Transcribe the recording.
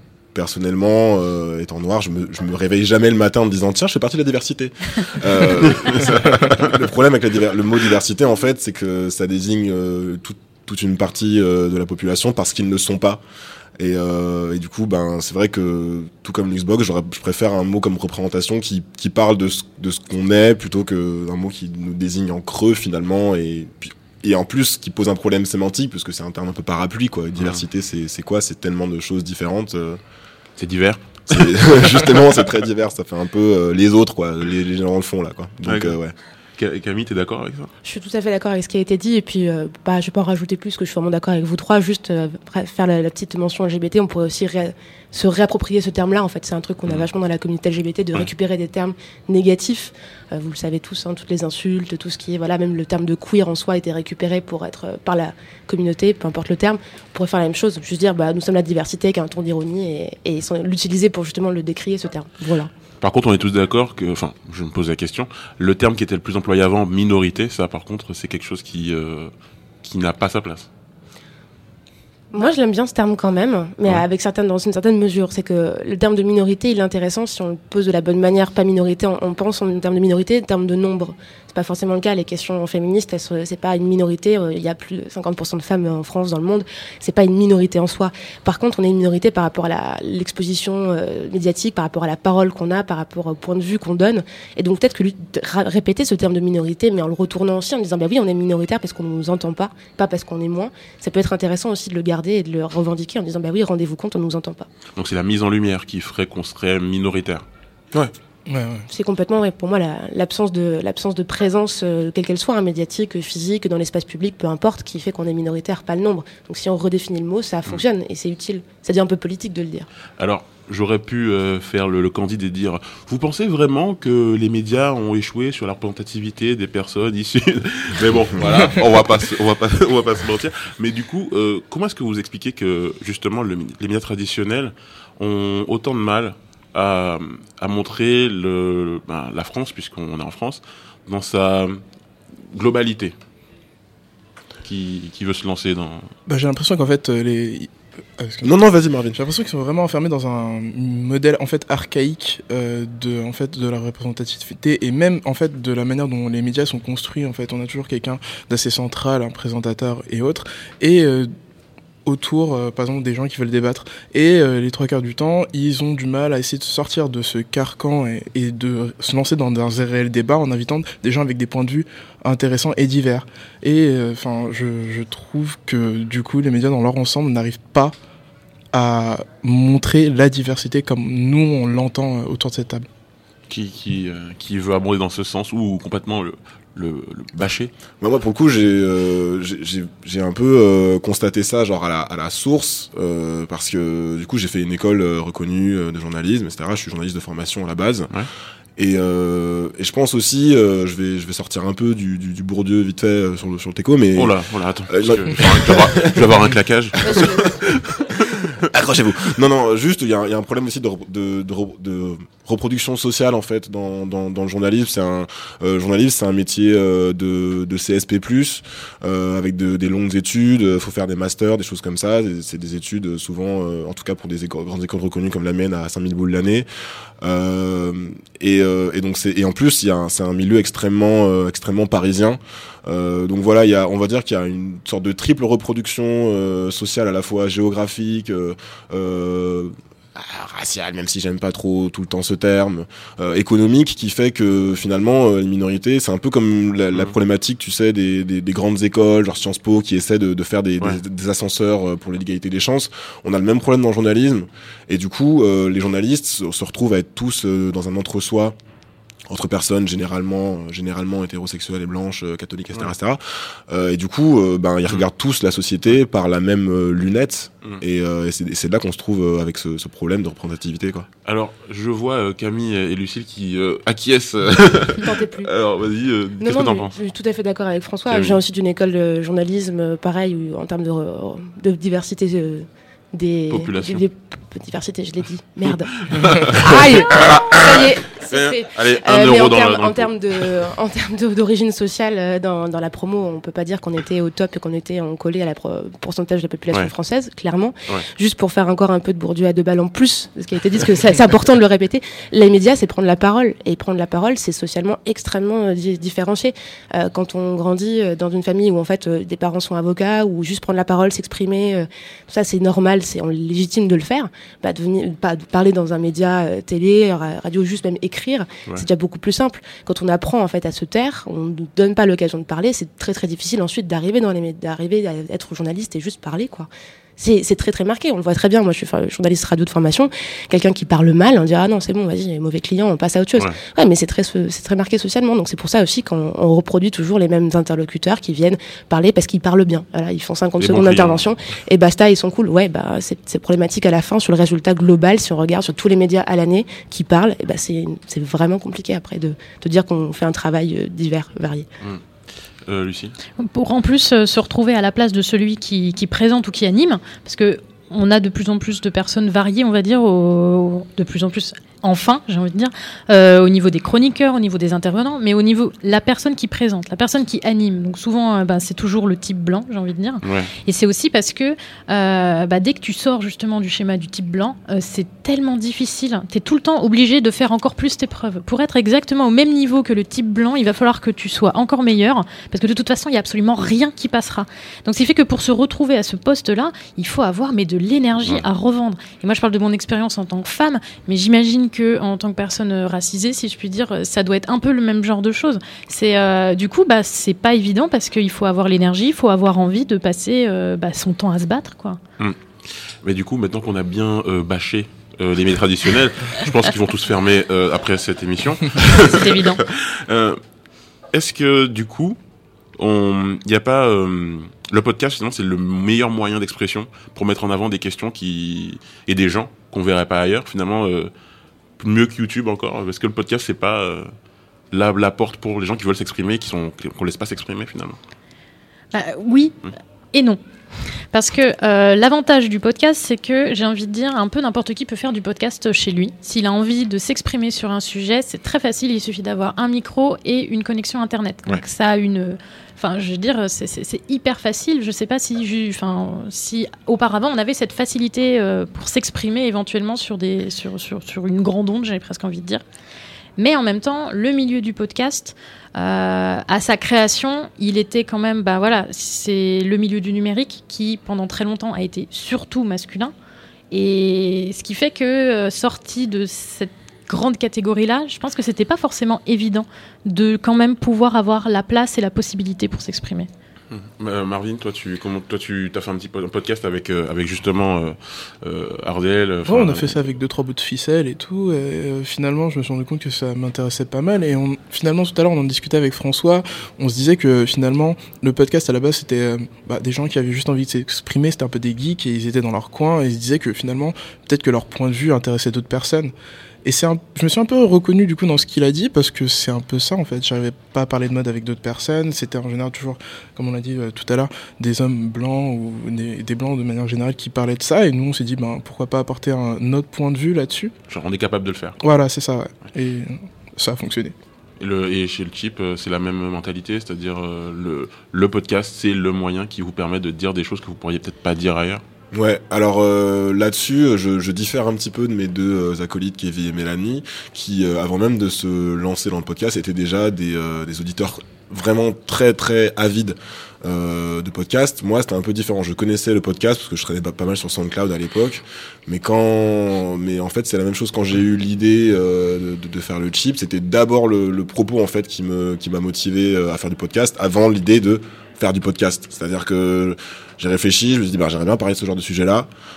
personnellement, euh, étant noir, je me, je me réveille jamais le matin en me disant tiens, je fais partie de la diversité. Euh, le problème avec la le mot diversité, en fait, c'est que ça désigne euh, tout- toute une partie de la population parce qu'ils ne sont pas. Et, et du coup, ben, c'est vrai que tout comme j'aurais- je préfère un mot comme représentation qui, qui parle de ce, de ce qu'on est plutôt qu'un mot qui nous désigne en creux finalement et, puis- et en plus qui pose un problème sémantique parce que c'est un terme un peu parapluie quoi. Diversité, c'est c'est quoi? C'est tellement de choses différentes. C'est divers. c'est- justement, c'est très divers. Ça fait un peu euh, les autres quoi, les, les gens le fond là quoi. Donc Ouais. euh, ouais. Ca- Camille, t'es d'accord avec ça? Je suis tout à fait d'accord avec ce qui a été dit et puis euh, bah, je vais pas en rajouter plus que je suis vraiment d'accord avec vous trois. Juste euh, faire la, la petite mention LGBT, on pourrait aussi ré- se réapproprier ce terme-là. En fait, c'est un truc qu'on a Mhm. vachement dans la communauté LGBT de récupérer des termes négatifs. Euh, vous le savez tous, hein, toutes les insultes, tout ce qui est voilà, même le terme de queer en soi a été récupéré pour être euh, par la communauté, peu importe le terme. On pourrait faire la même chose, juste dire bah nous sommes la diversité avec un ton d'ironie et, et l'utiliser pour justement le décrier ce terme. Voilà. Par contre, on est tous d'accord que, enfin, je me pose la question, le terme qui était le plus employé avant, minorité, ça par contre, c'est quelque chose qui, euh, qui n'a pas sa place. Moi, je l'aime bien ce terme quand même, mais Ouais. avec certaines, dans une certaine mesure. C'est que le terme de minorité, il est intéressant si on le pose de la bonne manière. Pas minorité, on, on pense en termes de minorité, en termes de nombre. C'est pas forcément le cas. Les questions féministes, c'est pas une minorité. euh, Il y a plus de 50% de femmes en France, dans le monde. C'est pas une minorité en soi. Par contre, on est une minorité par rapport à l'exposition euh, médiatique, par rapport à la parole qu'on a, par rapport au point de vue qu'on donne. Et donc peut-être que lui- répéter ce terme de minorité, mais en le retournant aussi en disant, bah oui, on est minoritaire parce qu'on ne nous entend pas, pas parce qu'on est moins. Ça peut être intéressant aussi de le garder et de le revendiquer en disant, bah oui, rendez-vous compte, on ne nous entend pas. Donc c'est la mise en lumière qui ferait qu'on serait minoritaire. Ouais, ouais. C'est complètement, ouais, pour moi, la- l'absence de, l'absence de présence, euh, quelle qu'elle soit, hein, médiatique, physique, dans l'espace public, peu importe, qui fait qu'on est minoritaire, pas le nombre. Donc si on redéfinit le mot, ça fonctionne et c'est utile. Ça devient un peu politique de le dire. Alors, j'aurais pu euh, faire le, le candide et dire Vous pensez vraiment que les médias ont échoué sur la représentativité des personnes issues Mais bon, voilà, on va pas, se- on va pas, on va pas se mentir. Mais du coup, euh, comment est-ce que vous expliquez que justement le- les médias traditionnels ont autant de mal à, à montrer le, ben, la France, puisqu'on est en France, dans sa globalité qui, qui veut se lancer dans. Bah, j'ai l'impression qu'en fait, euh, les. Ah. Non non, vas-y Marvin. J'ai l'impression qu'ils sont vraiment enfermés dans un modèle en fait archaïque euh, de en fait de la représentativité et même en fait de la manière dont les médias sont construits en fait on a toujours quelqu'un d'assez central un présentateur et autres et euh, autour euh, par exemple des gens qui veulent débattre et euh, les trois quarts du temps ils ont du mal à essayer de sortir de ce carcan et, de se lancer dans un réel débat en invitant des gens avec des points de vue intéressants et divers et euh, enfin je, je trouve que du coup les médias dans leur ensemble n'arrivent pas à montrer la diversité comme nous on l'entend autour de cette table. qui, qui, qui veut aborder dans ce sens ou complètement le, le, le bâcher. Moi, moi, pour le coup, j'ai euh, j'ai- un peu euh, constaté ça, genre à la, à la source, euh, parce que du coup, j'ai fait une école euh, reconnue euh, de journalisme, etc. Je suis journaliste de formation à la base. Ouais. Et, euh, et je pense aussi, euh, je vais je vais sortir un peu du, du, du Bourdieu vite fait euh, sur le sur le teco, mais Oh là, oh là, attends. Euh, je, vais avoir, un claquage. accrochez-vous. Non, non, juste, il y a, un- il y a un problème aussi de, re- de, de, re- de reproduction sociale en fait dans, dans, dans le journalisme. C'est un euh, journaliste, c'est un métier euh, de, de CSP+, euh, avec de, des longues études. Il faut faire des masters, des choses comme ça. C'est- des études euh, souvent, euh, en tout cas pour des éco- grandes écoles reconnues comme la mienne, à 5000 boules l'année. Euh, et, euh, et donc c'est et en plus, il y a c'est un milieu extrêmement euh, extrêmement parisien. Euh, donc voilà, il y a, on va dire qu'il y a une sorte de triple reproduction euh, sociale à la fois géographique, euh, euh, raciale, même si j'aime pas trop tout le temps ce terme, euh, économique, qui fait que finalement euh, les minorités, c'est un peu comme la, la Mhm. problématique, tu sais, des, des, des grandes écoles, genre Sciences Po, qui essaient de, de faire des, Ouais. des, ascenseurs euh, pour l'égalité des chances. On a le même problème dans le journalisme, et du coup, euh, les journalistes se, se retrouvent à être tous euh, dans un entre-soi entre personnes généralement euh, généralement hétérosexuelles et blanches euh, catholiques etc Ouais. etc Euh, et du coup euh, ben ils regardent tous la société par la même euh, lunette Mm. et, euh, et c'est là qu'on se trouve euh, avec ce, ce problème de représentativité quoi Alors, je vois euh, Camille et Lucille qui euh, acquiescent. plus. Alors, vas-y, euh, Non, qu'est-ce que non, t'en penses je suis tout à fait d'accord avec François. Viens aussi d'une école de journalisme, pareil, où, en termes de, de diversité euh, des. Population. des- des- diversité, je l'ai dit. Merde. Aïe Ça y est. Allez, un mais euro en dans, termes, en de, en termes de- d'origine sociale euh, dans, dans la promo, on peut pas dire qu'on était au top et qu'on était en collé à la pro- pourcentage de la population Ouais. française, clairement. Ouais. Juste pour faire encore un peu de Bourdieu à deux balles en plus, ce qui a été dit, parce que c'est important de le répéter. Les médias, c'est prendre la parole et prendre la parole, c'est socialement extrêmement euh, di- différencié. Euh, quand on grandit dans une famille où en fait euh, des parents sont avocats ou juste prendre la parole, s'exprimer, euh, tout ça c'est normal, c'est légitime de le faire. Bah, devenir, pas, de parler dans un média télé, ra- radio, juste même écrire, Ouais. c'est déjà beaucoup plus simple. Quand on apprend en fait à se taire, on ne donne pas l'occasion de parler, c'est très très difficile ensuite d'arriver dans les d'arriver à être journaliste et juste parler quoi. C'est très très marqué, on le voit très bien. Moi, je suis journaliste radio de formation. Quelqu'un qui parle mal, on dirait ah non c'est bon, vas-y, mauvais client, on passe à autre chose. Ouais. Ouais, mais c'est très très marqué socialement. Donc c'est pour ça aussi qu'on on reproduit toujours les mêmes interlocuteurs qui viennent parler parce qu'ils parlent bien. Voilà, ils font 50 Les secondes d'intervention et basta, ils sont cool. Ouais, bah c'est problématique à la fin sur le résultat global. Si on regarde sur tous les médias à l'année qui parlent, et bah c'est c'est vraiment compliqué après de de dire qu'on fait un travail euh, divers, varié. Euh, Pour en plus euh, se retrouver à la place de celui qui, présente ou qui anime, parce que on a de plus en plus de personnes variées, on va dire, de plus en plus enfin, j'ai envie de dire, euh, au niveau des chroniqueurs, au niveau des intervenants, mais au niveau la personne qui présente, la personne qui anime. Donc souvent, euh, bah, c'est toujours le type blanc, j'ai envie de dire. Ouais. Et c'est aussi parce que euh, bah, dès que tu sors justement du schéma du type blanc, c'est tellement difficile. Tu es tout le temps obligé de faire encore plus tes preuves. Pour être exactement au même niveau que le type blanc, il va falloir que tu sois encore meilleur, parce que de toute façon, il n'y a absolument rien qui passera. Donc, ce qui fait que pour se retrouver à ce poste-là, il faut avoir mais de l'énergie Ouais. à revendre. Et moi, je parle de mon expérience en tant que femme, mais j'imagine que en tant que personne euh, racisée, si je puis dire, ça doit être un peu le même genre de choses. C'est euh, du coup, bah, c'est pas évident parce qu'il faut avoir l'énergie, il faut avoir envie de passer euh, bah, son temps à se battre, quoi. Mais du coup, maintenant qu'on a bien bâché euh, les médias traditionnels, je pense qu'ils vont tous fermer euh, après cette émission. C'est évident. Euh, Est-ce que du coup, il n'y a pas le podcast finalement c'est le meilleur moyen d'expression pour mettre en avant des questions qui et des gens qu'on verrait pas ailleurs finalement mieux que YouTube encore parce que le podcast c'est pas euh, la, la porte pour les gens qui veulent s'exprimer qui sont qu'on laisse pas s'exprimer finalement. Bah, oui Hmm. et non. Parce que euh, l'avantage du podcast, c'est que j'ai envie de dire, un peu n'importe qui peut faire du podcast chez lui. S'il a envie de s'exprimer sur un sujet, c'est très facile. Il suffit d'avoir un micro et une connexion Internet. Donc ça a une... Enfin, je veux dire, c'est- hyper facile. Je sais pas si, enfin, si auparavant on avait cette facilité euh, pour s'exprimer éventuellement sur, des, sur, sur, sur une grande onde, j'avais presque envie de dire. Mais en même temps, le milieu du podcast, euh, à sa création, il était quand même, bah voilà, c'est le milieu du numérique qui, pendant très longtemps, a été surtout masculin. Et ce qui fait que, euh, sorti de cette grande catégorie-là, je pense que c'était pas forcément évident de quand même pouvoir avoir la place et la possibilité pour s'exprimer. Euh, Marvin, toi tu comment toi tu as fait un petit podcast avec euh, avec justement euh, euh, Ardel. Ouais, on a fait ça avec deux trois bouts de ficelle et tout. Et finalement, je me suis rendu compte que ça m'intéressait pas mal. Et on, finalement, tout à l'heure, on en discutait avec François. On se disait que finalement, le podcast à la base, c'était bah, des gens qui avaient juste envie de s'exprimer. C'était un peu des geeks et ils étaient dans leur coin. Et ils se disaient que finalement, peut-être que leur point de vue intéressait d'autres personnes. Et c'est un- je me suis un peu reconnu du coup dans ce qu'il a dit parce que c'est un peu ça en fait. J'arrivais pas à parler de mode avec d'autres personnes. C'était en général toujours, comme on l'a dit euh, tout à l'heure, des hommes blancs ou des, des blancs de manière générale qui parlaient de ça. Et nous, on s'est dit, ben, pourquoi pas apporter un autre point de vue là-dessus genre on est capable de le faire. Voilà, c'est ça. ouais. Et ça a fonctionné. Et, le, et chez le chip, euh, c'est la même mentalité, c'est-à-dire euh, le, le podcast, c'est le moyen qui vous permet de dire des choses que vous pourriez peut-être pas dire ailleurs. Ouais, alors euh, là-dessus, je, je diffère un petit peu de mes deux euh, acolytes, Kevin et Mélanie, qui, euh, avant même de se lancer dans le podcast, étaient déjà des, euh, des auditeurs vraiment très très avides euh, de podcast. Moi, c'était un peu différent. Je connaissais le podcast parce que je traînais pas, mal sur SoundCloud à l'époque, mais quand, mais en fait, c'est la même chose quand j'ai eu l'idée euh, de, de faire le chip. C'était d'abord le, le propos en fait qui me qui m'a motivé euh, à faire du podcast avant l'idée de faire du podcast. C'est-à-dire que j'ai réfléchi, je me suis dit, bah, j'aimerais bien parler de ce genre de sujet-là.